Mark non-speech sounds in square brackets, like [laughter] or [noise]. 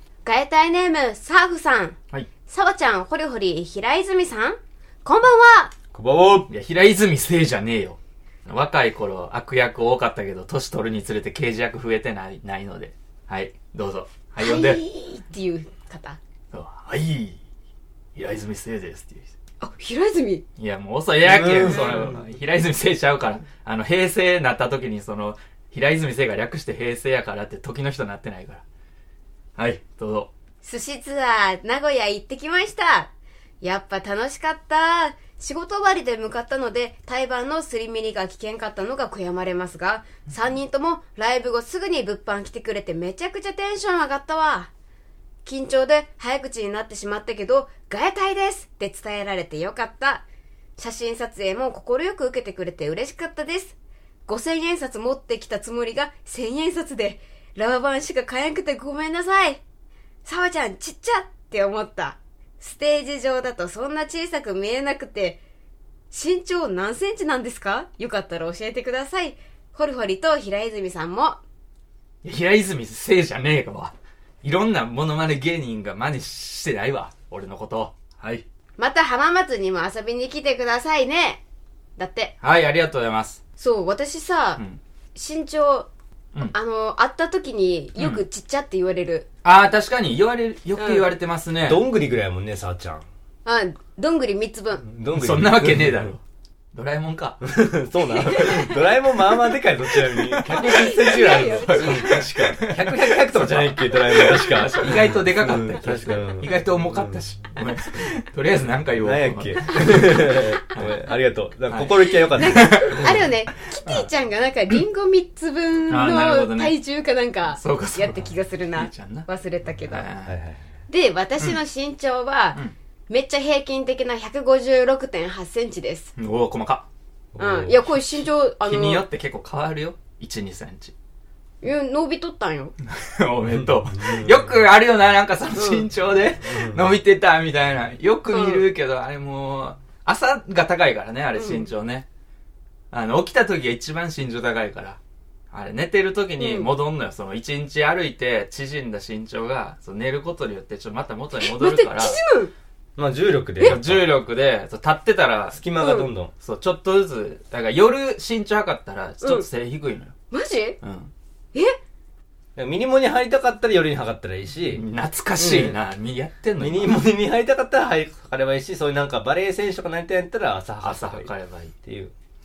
ガエタイネーム、サーフさん。はい。サワちゃん、ホリホリ、平泉さん。こんばんは。こんばんはいや、平泉聖じゃねえよ。若い頃悪役多かったけど、年取るにつれて刑事役増えてない、ないので。はい、どうぞ。はい、呼んで。は。いっていう方。そうはい、平泉聖ですっていう人。あ、平泉。いや、もう遅いやけうんん、その、平泉聖ちゃうから。あの、平成なった時に、その、平泉聖が略して平成やからって時の人なってないから。はい、どうぞ。寿司ツアー、名古屋行ってきました。やっぱ楽しかった。仕事終わりで向かったので、台湾のすり身りが危険かったのが悔やまれますが、3人ともライブ後すぐに物販来てくれてめちゃくちゃテンション上がったわ。緊張で早口になってしまったけど、ガヤ隊ですって伝えられてよかった。写真撮影も快く受けてくれて嬉しかったです。5000円札持ってきたつもりが1000円札で、ラバ版しか買えなくてごめんなさい。サワちゃんちっちゃって思った。ステージ上だとそんな小さく見えなくて、身長何センチなんですかよかったら教えてください。ホルホリと平泉さんも。いや平泉聖じゃねえわ。いろんなモノマネ芸人が真似してないわ。俺のこと。はい。また浜松にも遊びに来てくださいね。だって、はい、ありがとうございます。そう、私さ、うん身長、うんあの、会った時によくちっちゃって言われる。あー、確かに言われる、よく言われてますね。どんぐりぐらいやもんね、さあちゃん。あ、どんぐり3つ分。どんぐり。そんなわけねえだろ。。ドラえもんか。 [laughs] そうなの。ドラえもんまあまあでかいぞ、ちなみに。180センチぐらいあるの。確か。 100、100、100とかじじゃゃなないいっけ、ドラえもん。確か。意外とでかかっうんた。確かに意外と重かったし。ごめん。とりあえず何か言おう。何やっけ。ごめんありがとう。なんか心意気は良かった。 [laughs] あれよね、キティちゃんがなんかリンゴ3つ分あなるほどのね体重かなんかそうかそうかやった気がするな。キティちゃんな忘れたけど。はいはい。で、私の身長は、うんめっちゃ平均的な156.8センチです。うんおお、細か。うん。いや、こういう身長、あ日によのっ、て結構変わるよ。1、2、3日。 [laughs] うん伸びとったんよ。おめでとう。よくあるよな、なんかその身長で伸びてたみたいな。よく見るけど、あれもう、朝が高いからね、あれ身長ね。あの、起きた時が一番身長高いから。あれ、寝てる時に戻んのよ。その、一日歩いて縮んだ身長が、その寝ることによって、ちょっとまた元に戻待っるかて、縮ら、むまあ重力で。そう重力で、そう立ってたら、隙間がどんどん。そう、ちょっとずつ、だから夜身長測ったら、ちょっと背低いのよ。マジうん。えミニモに入りたかったら夜に測ったらいいし、懐かしいな。みやってんのミ今ニモに入りたかったら測ればいいし、そういうなんかバレエ選手とかなりたいんやったら朝測朝ればい測い。っればいい。ていう